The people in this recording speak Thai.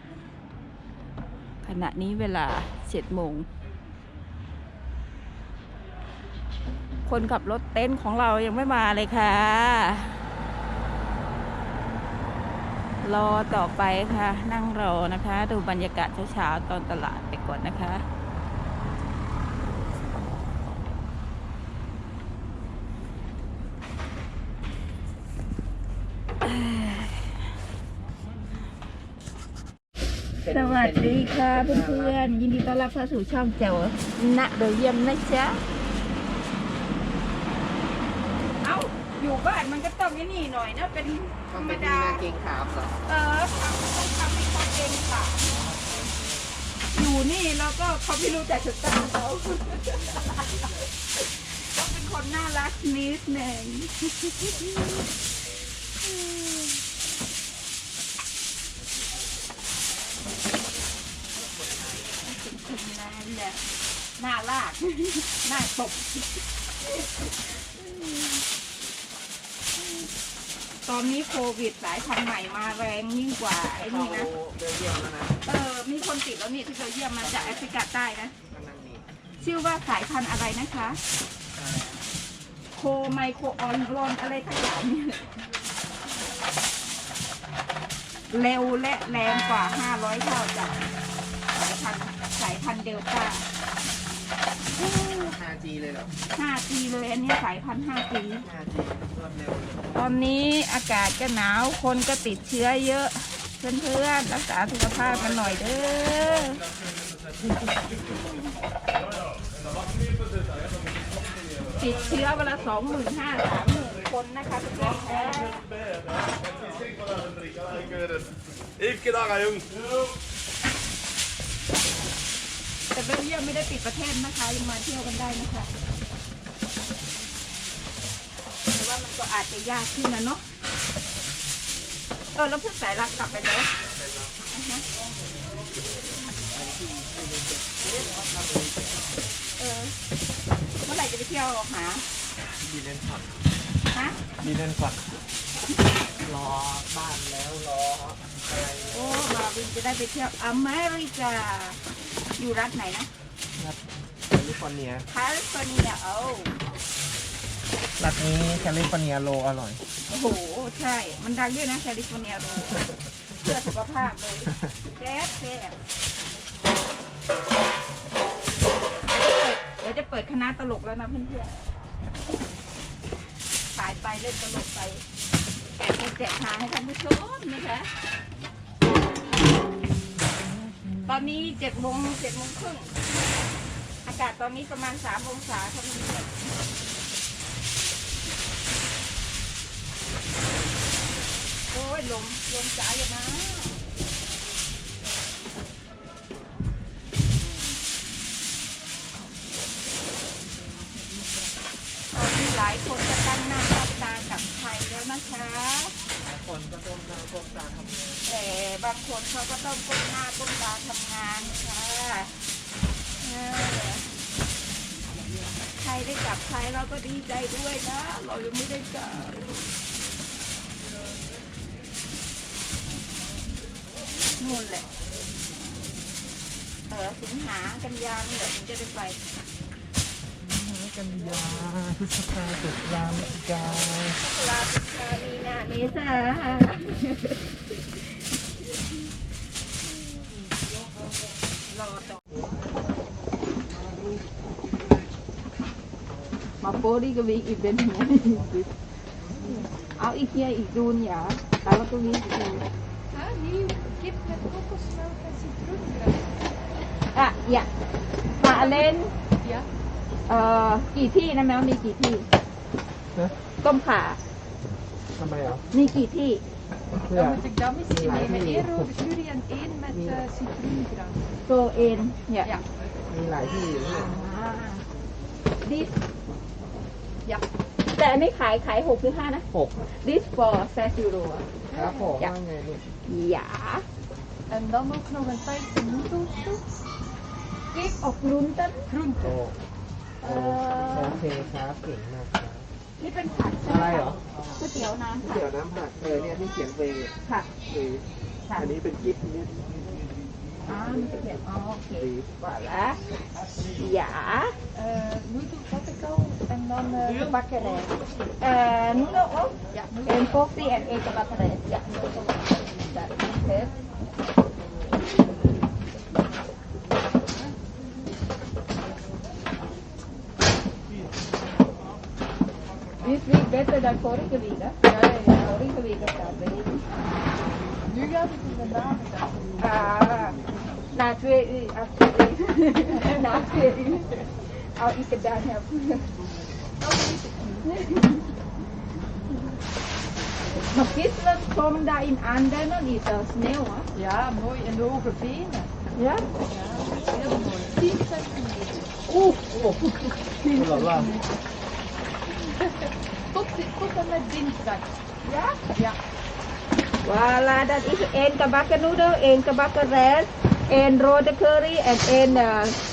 ขณะนี้เวลา7โมง คนขับรถเต็นของเรายังไม่มาเลยค่ะ รอต่อไปค่ะ นั่งรอนะคะ ดูบรรยากาศเช้าๆ ตอนตลาดไปก่อนนะคะ สวัสดีค่ะเพื่อนๆยินดีต้อนรับเข้าสู่ช่องเจ๋วณเบลเยียมนะจ๊ะเอ้าอยู่บ้านมันก็ต้องไอ้นี่หน่อยนะเป็นธรรมดาเกงขามเหรอเออทำต้องทำให้เขาเองค่ะอยู่นี่เราก็เขาไม่รู้จักสไตล์เขาก็เป็นคนน่ารักนิดหนึ่งเป็ นคนน่าแหละน่าลากน่าตบตอนนี้โควิดสายพันธุ์ใหม่มาแรงยิ่งกว่าไอ้เข้านี่นะ เบลเยียมแล้วนะเออ มีคนติดแล้วนี่ที่เบลเยียมมาจากแอฟริกาใต้นะ กำลังดีชื่อว่าสายพันธุ์อะไรนะคะโคไมโครออนรอนอะไรทั้งอย่างเนี่ยแหละเร็วและแรงกว่า 500 เท่าจาก พันธุ์เดลต้า 5G เลยเหรอ 5G เลยอันนี้สายพันธุ์ 5G 5G รวดเร็วเลยตอนนี้อากาศก็หนาวคนก็ติดเชื้อเยอะ เพื่อนๆรักษาสุขภาพกันหน่อยเด้อติดเชื้อเวลาสองหมื่นห้าสามหมื่นคนนะคะทุกท่านคะ Even dagen, jong. แต่เบลเยียมไม่ได้ปิดประเทศนะคะยังมาเที่ยวกันได้นะคะแต่ว่ามันก็อาจจะยากขึ้นนะเนาะเออแล้วเพื่อนสายรักกลับไปแล้วอ่าฮะเออเมื่อไหร่จะไปเที่ยวหาดีเลนช็อตฮะดีเลนช็อตรอบ้านแล้วรออะไรโอ้บาวินจะได้ไปเที่ยวอเมริกา อยู่รัฐไหนนะรัฐแคลิฟอร์เนียแคลิฟอร์เนียโอ้รัฐนี้แคลิฟอร์เนียโลอร่อย โอ้โห ใช่ มันดังด้วยนะแคลิฟอร์เนียโรลเพื่อสุขภาพเลยแซ่บแซ่บเดี๋ยวจะเปิดคณะตลกแล้วนะเพื่อนๆขายไปเล่นตลกไปแจกแจกหาให้ท่านผู้ชมนะคะ ตอนนี้เจ็ดโมงเจ็ดโมงครึ่งอากาศตอนนี้ประมาณสามองศาครับเพื่อนๆโอ้ยลมลมจ๋าอยู่นะตอนนี้หลายคนจะตั้งหน้าตั้งตากับไทยแล้วนะคะ หลาย คนก็ต้มหน้าต้มตาทำงานแต่บางคนเขาก็ต้องก้มหน้าก้มตาทำงานค่ะเออใครได้กลับไทยเราก็ดีใจด้วยนะ เรายังไม่ได้กลับนู่นแหละ เออสิงหากันยานี่แหละถึงจะได้ไป กันยาพฤษภาตุลาพฤศจิกา ลาพิชามี เมษารอต่อมาโปดีก็วีอีกเป็นอย่างนี้เอาอีกเฮียอีกดูนอย่าแต่ว่าก็วีอีกดู Ah, nieuw kip met kokosmelk en citroendrank. อะอย่ามาเล่น Ja. เอ่อกี่ที่นะแมวมีกี่ที่ นะ ต้มขา ทำไมเหรอมีกี่ที่เพื่อ Dan moet ik dat misschien Ja, nemen. nee. Eén rode curry en één met Nee. eh, citroendrank. โซเอ็นเนี่ย Ja. มีหลายที่อยู่เนี่ยอ่าดิ Ja. แต่อันนี้ขายขายหกหรือห้านะหก this for แซซิโรครับผมว่าไงลูกอย่า En dan ook nog een Thaise noedelsoep. กิ๊กออกลุ้นตันโอ้ Groente. เอโออเคครับเก่งมากครับ นี่เป็นผักใช่อะไหมไรเหรอ ก๋วยเตี๋ยวน้ำผัเดี๋กยวน้ำผักเออเนี่ยที่เขียนเวย์ค่ะเวย์ค่ะอันนี้เป็นกิ๊บเนี่ย อ๋อมันจะเขียนอ๋อโอเคดีว่าละอย่า Uh, noedel, potato en dan uh, gebakken rijst. เอ่อนูโดโอ๊ Ja, เอ็ noedel. นโฟกซี่แอนเอกบัตเรสอย่านูโดแบบนี้เทส This week better than vorige week, hè? Ja, ja, ja. Vorige week is dat beter. Nu gaat het in de namiddag. Ah, na twee uur, als twee uur. na twee uur. Al ik het dan heb. Maar gisteren kwam daar in Ardennen is er sneeuw, hè? Ja, mooi. En de hoge benen. Ja? Ja, heel mooi. 10 centimeter. Oeh, หรอว่า tot en met dinsdag. Ja? Ja. Voilà, dat is één gebakken noedel, één gebakken rijst, één rode curry en één uh,